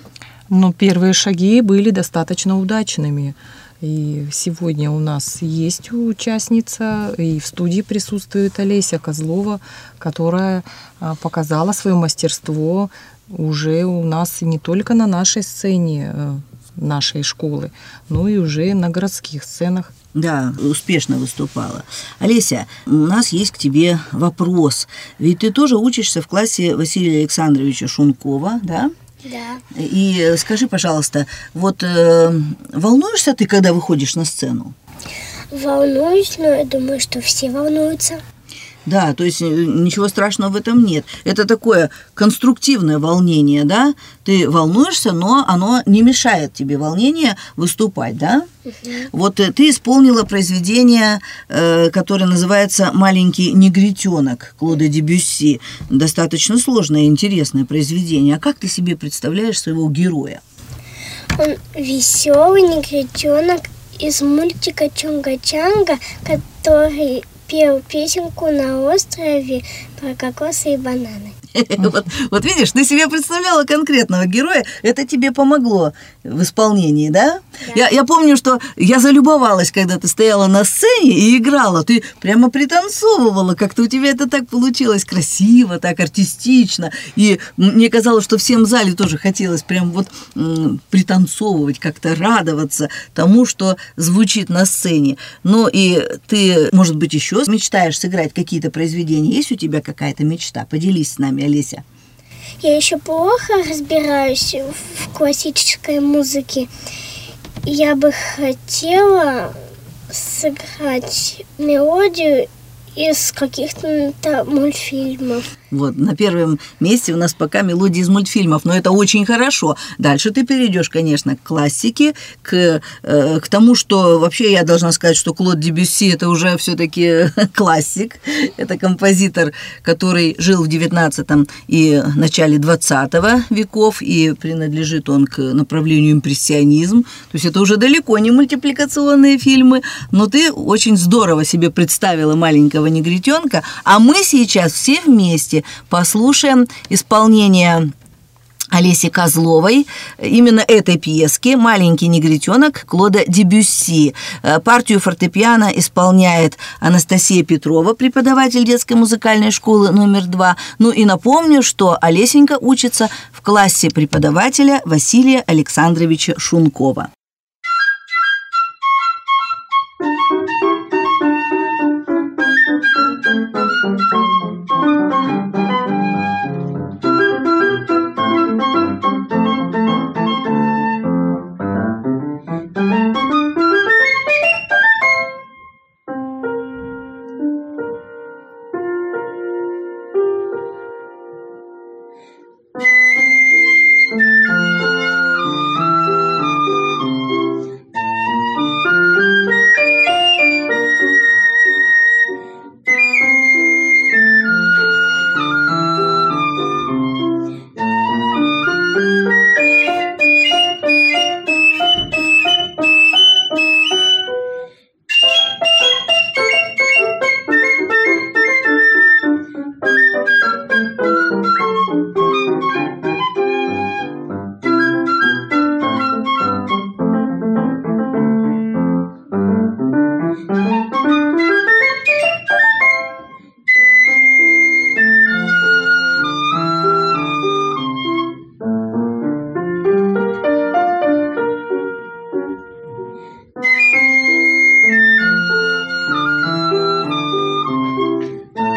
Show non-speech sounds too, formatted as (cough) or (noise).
Ну, первые шаги были достаточно удачными. И сегодня у нас есть участница, и в студии присутствует Олеся Козлова, которая а, показала свое мастерство уже у нас не только на нашей сцене э, нашей школы, но и уже на городских сценах. Да, успешно выступала. Олеся, у нас есть к тебе вопрос. Ведь ты тоже учишься в классе Василия Александровича Шункова, да? Да. И скажи, пожалуйста, вот э, волнуешься ты, когда выходишь на сцену? Волнуюсь, но я думаю, что все волнуются. Да, то есть э, ничего страшного в этом нет. Это такое конструктивное волнение, да? Ты волнуешься, но оно не мешает тебе волнение выступать, да? Угу. Вот э, ты исполнила произведение, э, которое называется «Маленький негритенок» Клода Дебюсси. Достаточно сложное и интересное произведение. А как ты себе представляешь своего героя? Он веселый негритенок из мультика Чунга-Чанга, который пел песенку на острове про кокосы и бананы. (laughs) Вот, вот видишь, ты себе представляла конкретного героя, это тебе помогло в исполнении, да? да. Я, я помню, что я залюбовалась, когда ты стояла на сцене и играла, ты прямо пританцовывала, как-то у тебя это так получилось красиво, так артистично, и мне казалось, что всем в зале тоже хотелось прям вот м, пританцовывать, как-то радоваться тому, что звучит на сцене. Ну и ты, может быть, еще мечтаешь сыграть какие-то произведения, есть у тебя какая-то мечта? Поделись с нами вами, Олеся? Я еще плохо разбираюсь в классической музыке. Я бы хотела сыграть мелодию из каких-то мультфильмов. Вот, на первом месте у нас пока мелодии из мультфильмов, но это очень хорошо. Дальше ты перейдешь, конечно, к классике, к, э, к тому, что вообще я должна сказать, что Клод Дебюсси это уже все-таки (laughs) классик. Это композитор, который жил в 19 и начале 20 веков, и принадлежит он к направлению импрессионизм. То есть это уже далеко не мультипликационные фильмы, но ты очень здорово себе представила маленького негритенка, а мы сейчас все вместе послушаем исполнение Олеси Козловой, именно этой пьески «Маленький негритенок» Клода Дебюсси. Э, партию фортепиано исполняет Анастасия Петрова, преподаватель детской музыкальной школы номер два. Ну и напомню, что Олесенька учится в классе преподавателя Василия Александровича Шункова.